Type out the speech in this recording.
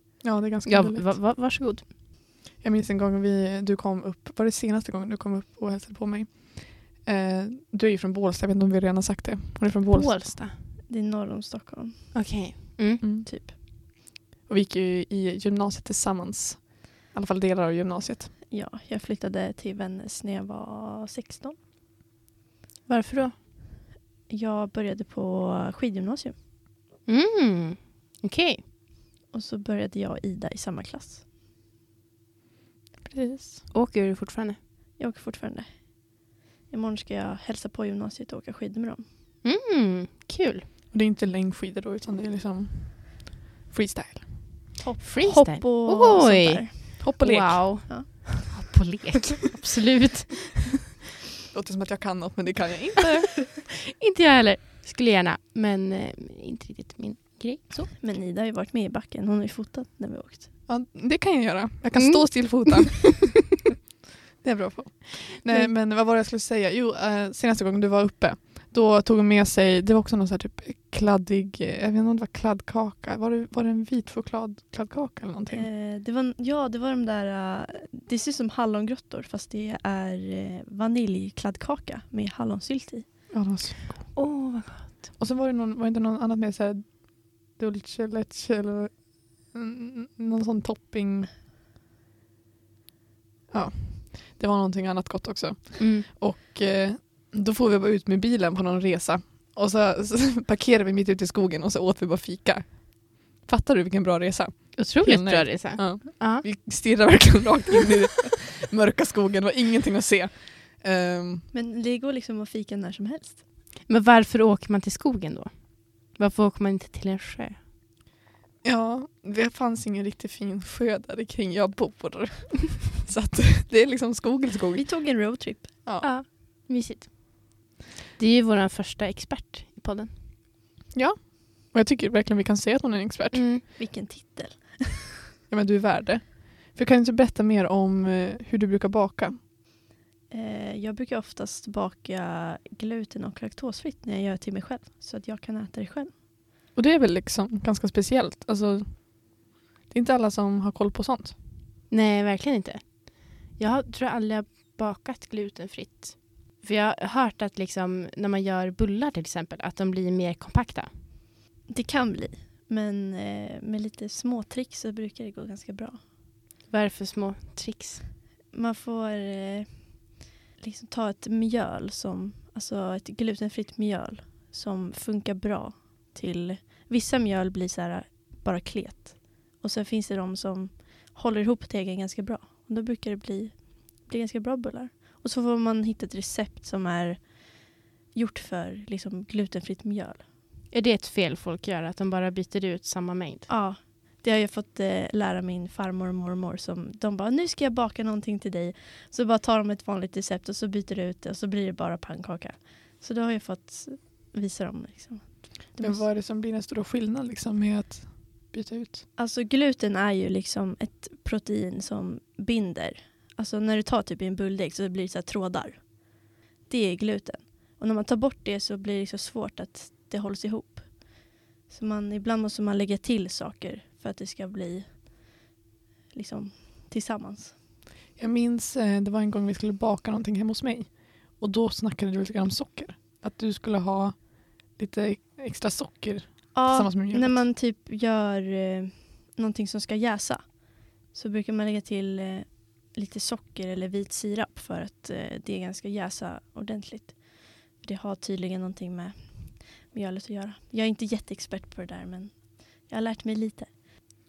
ja, det är ganska Ja, roligt. va, va, varsågod. Jag minns en gång vi, du kom upp, var det senaste gången du kom upp och hälsade på mig? Eh, du är ju från Bålsta, jag vet inte om vi redan har sagt det. Hon är från Bålsta. Bålsta. Det är norr om Stockholm, Okej. Mm. Mm. typ. Och vi gick ju i gymnasiet tillsammans. I alla fall delar av gymnasiet. Ja, jag flyttade till Vännäs när jag var 16. Varför då? Jag började på skidgymnasium Mm. Okej. och så började jag och Ida i samma klass. Precis. Åker du fortfarande? Jag åker fortfarande. Imorgon ska jag hälsa på gymnasiet och åka skidor med dem. Mm. Kul. Och det är inte längdskidor då, utan det är liksom freestyle. Freestyle. Hopp och sånt Oj. där. Hopp och lek. Wow. Ja. Hopp och lek. Absolut. Låter som att jag kan något men det kan jag inte. inte jag heller. Skulle gärna, men eh, inte riktigt min grej. Så. Men Ida har ju varit med i backen. Hon har ju fotat när vi har åkt. ja, det kan jag göra. Jag kan Mm. stå stillfotad. det är jag bra på. Nej men vad var det jag skulle säga? Jo eh, senaste gången du var uppe då tog hon med sig, det var också någon sån här typ kladdig, eh, jag vet inte om det var kladdkaka, var det, var det en vit choklad, kladdkaka eller någonting? Eh, det var, ja, det var de där... eh, det ser ut som hallongrottor fast det är eh, vaniljkladdkaka med hallonsylt i. Ja, det var så- Åh, vad gott. Och så var det, någon, var det inte någon annat med såhär dulce leche eller mm, någon sån topping. Ja, det var någonting annat gott också. Mm. Och eh, då får vi bara ut med bilen på någon resa. Och så, så parkerar vi mitt ute i skogen och så åt vi bara fika. Fattar du vilken bra resa? Otroligt Helt nöjd. bra resa. Ja. Ja. Vi stirrar verkligen rakt in i den mörka skogen, det var ingenting att se. Ehm, Men det går liksom att fika när som helst. Men varför åker man till skogen då? Varför åker man inte till en sjö? Ja, det fanns ingen riktigt fin sjö där kring jag bor. Så att det är liksom skogens skog. Vi tog en roadtrip. Ja. Mysigt. Det är ju vår första expert i podden. Och jag tycker verkligen vi kan säga att hon är en expert. Mm. Vilken titel. Ja, men du är värd det. För kan du inte berätta mer om eh, hur du brukar baka? Eh, jag brukar oftast baka gluten och laktosfritt när jag gör till mig själv. Så att jag kan äta det själv. Och det är väl liksom ganska speciellt. Alltså, det är inte alla som har koll på sånt. Nej, verkligen inte. Jag har- tror jag aldrig har bakat glutenfritt? För jag har hört att liksom, när man gör bullar till exempel, att de blir mer kompakta. Det kan bli. Men eh, med lite små tricks så brukar det gå ganska bra. Vad är det för små tricks? Man får eh, liksom ta ett mjöl, som, alltså ett glutenfritt mjöl som funkar bra till... Vissa mjöl blir så här bara klet. Och sen finns det de som håller ihop tegen ganska bra. Och då brukar det bli, bli ganska bra bullar. Och så får man hitta ett recept som är gjort för liksom, glutenfritt mjöl. Är det ett fel folk gör, att de bara byter ut samma mängd? Ja, det har jag fått eh, lära min farmor och mormor. Som, de bara, nu ska jag baka någonting till dig. Så bara tar de ett vanligt recept och så byter du ut det och så blir det bara pannkaka. Så då har jag fått visa dem. Liksom. Det Men måste- vad är det som blir den stora skillnaden liksom, med att byta ut? Alltså gluten är ju liksom ett protein som binder. Alltså när du tar typ i en bulldeg så blir det så här trådar. Det är gluten. Och när man tar bort det så blir det så svårt att det hålls ihop. Så man, ibland måste man lägga till saker för att det ska bli liksom tillsammans. Jag minns eh, det var en gång vi skulle baka någonting hemma hos mig. Och då snackade du lite grann om socker. Att du skulle ha lite extra socker Ja, tillsammans med mjölet. när man typ gör eh, någonting som ska jäsa så brukar man lägga till eh, lite socker eller vit sirap för att eh, det ganska jäsa ordentligt. För det har tydligen någonting med mjölet att göra. Jag är inte jätteexpert på det där men jag har lärt mig lite.